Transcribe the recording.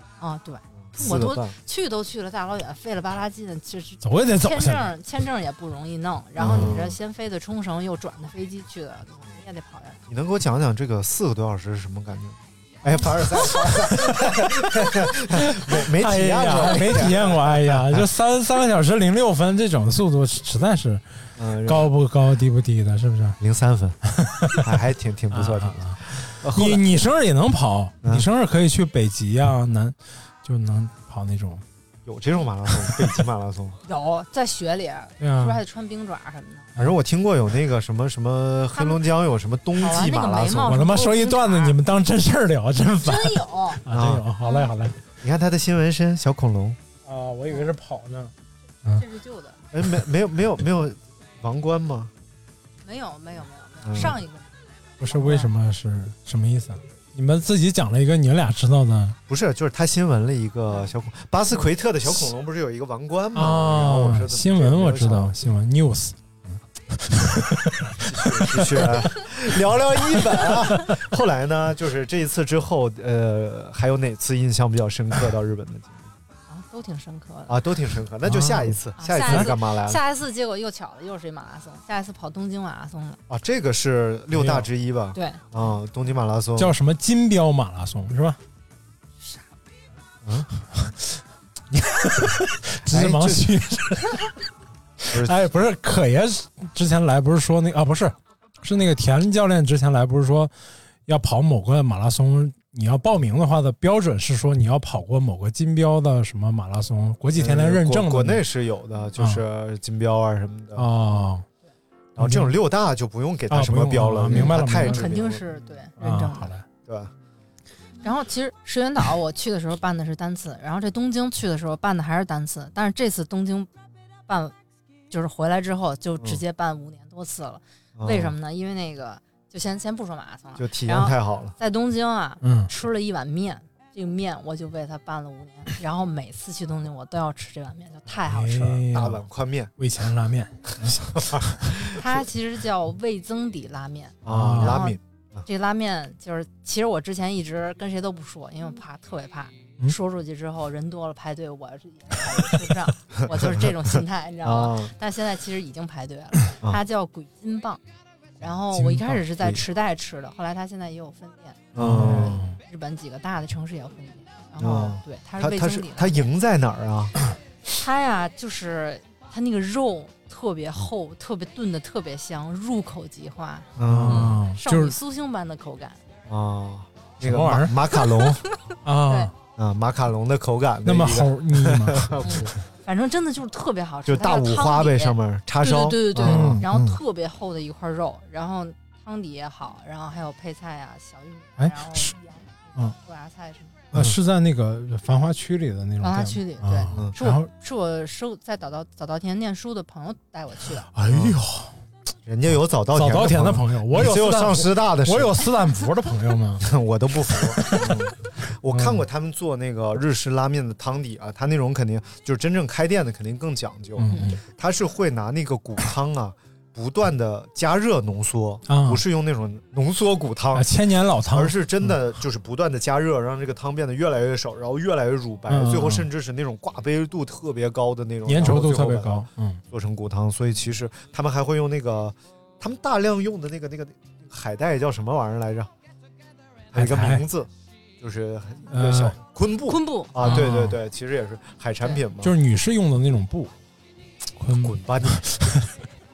哦嗯啊。对，四我个都半去都去了大老远，费了巴拉劲，就是走也得走签下来哦证签证也不容易弄，然后你这先飞的冲绳，又转的飞机去的，你也得跑下来。你能给我讲讲这个四个多小时是什么感觉？ 哎，凡尔赛， 没没体验过哎呀没体验过。哎呀，就三三个小时零六分这种速度，实在是嗯高不高，低不低的，是不是？零三分， 还还挺挺不啊错，挺不错。呃后你来你生日也能跑，嗯你生日可以去北极啊，南就能跑那种。有这种马拉松， 北极马拉松。有在雪里，对啊是不是还得穿冰爪什么 的？反正我听过有那个什么什么黑龙江有什么冬季马拉松，啊我他妈说一段子，你们当真事儿聊，真烦。真有啊，真有。好嘞，好嘞。你看他的新纹身小恐龙，啊，我以为是跑呢。这是旧的，哎，没没有没有没有王冠吗？没有没有没有没有，嗯上一个不是为什么是什么意思啊？你们自己讲了一个你们俩知道的不是，就是他新闻了一个小恐巴斯奎特的小恐龙，不是有一个王冠吗？然后我啊说，怎新闻我知道，新闻 news。么 是去聊聊一本啊。 后来呢，就是这一次之后，呃，还有哪次印象比较深刻到日本的经历啊都挺深刻的。啊？都挺深刻。那就下一次，啊下一次是干嘛来了？下一次结果又巧了，又是一马拉松，下一次跑东京马拉松了。啊，这个是六大之一吧？对啊，东京马拉松叫什么金标马拉松是吧？嗯 知识盲区。 哎，不是，可爷之前来不是说那啊，不是，是那个田教练之前来不是说要跑某个马拉松，你要报名的话的标准是说你要跑过某个金标的什么马拉松，国际田联认证的嗯呃国，国内是有的，就是金标啊什么的。哦，然后这种六大就不用给他啊什么标了，不用了明白了它太明白了知名肯了定是对认嗯啊证好的。对吧？然后其实石原岛我去的时候办的是单次，然后这东京去的时候办的还是单次，但是这次东京办就是回来之后就直接办五年多次了。啊嗯为什么呢？因为那个就先先不说马拉松了，就体验然后太好了在东京啊，嗯吃了一碗面。这个面我就为他办了五年，然后每次去东京我都要吃这碗面，就太好吃了。嗯大碗宽面、哎味全拉面它其实叫味增底拉面啊，拉面。。然后这拉面就是，其实我之前一直跟谁都不说，因为我怕，特别怕。嗯说出去之后人多了排队，我是吃不上，我就是这种心态，你知道吗啊？但现在其实已经排队了，啊它叫鬼金棒。然后金我一棒开始是在鬼池袋吃的，后来它现在也有分店，哦嗯日本几个大的城市也有分店。然后啊，对，它是它味它增是底拉它赢在哪儿啊？嗯它呀，就是它那个肉特别厚，特别炖的特别香，入口即化，啊少女苏醒般的口感。啊，那嗯什个么玩意马儿马卡龙啊，啊，马卡龙的口感的那一个，么齁腻吗 不是反正真的就是特别好吃，就它大的五汤花底呗上面叉烧对对对对对，嗯然后嗯特别厚的一块肉，然后汤底也好，然后还有配菜啊，小玉米，哎然后是洋嗯豆芽菜什么的。呃，是在那个繁华区里的那种老大店区里，吗对，嗯啊是然后我是我收在早稻早稻田念书的朋友带我去的。哎呦，人家有嗯早稻早田稻田的朋友，我有只有斯坦上师大的时候，我有斯坦福的朋 友吗？我都不服。 我看过他们做那个日式拉面的汤底啊，他那种肯定就是真正开店的肯定更讲究，嗯他是会拿那个骨汤啊，不断的加热浓缩，啊不是用那种浓缩骨汤、啊千年老汤而是真的就是不断的加热，让这个汤变得越来越少，然后越来越乳白，嗯嗯嗯最后甚至是那种挂杯度特别高的那种，粘稠度然后最后特别把它高嗯，做成骨汤，所以其实他们还会用那个，他们大量用的那个那个那个海带叫什么玩意儿来着？还有一个海苔名字，就是一个小呃昆布，昆布啊，对对啊对，其实也是海产品嘛，就是女士用的那种布，滚吧你！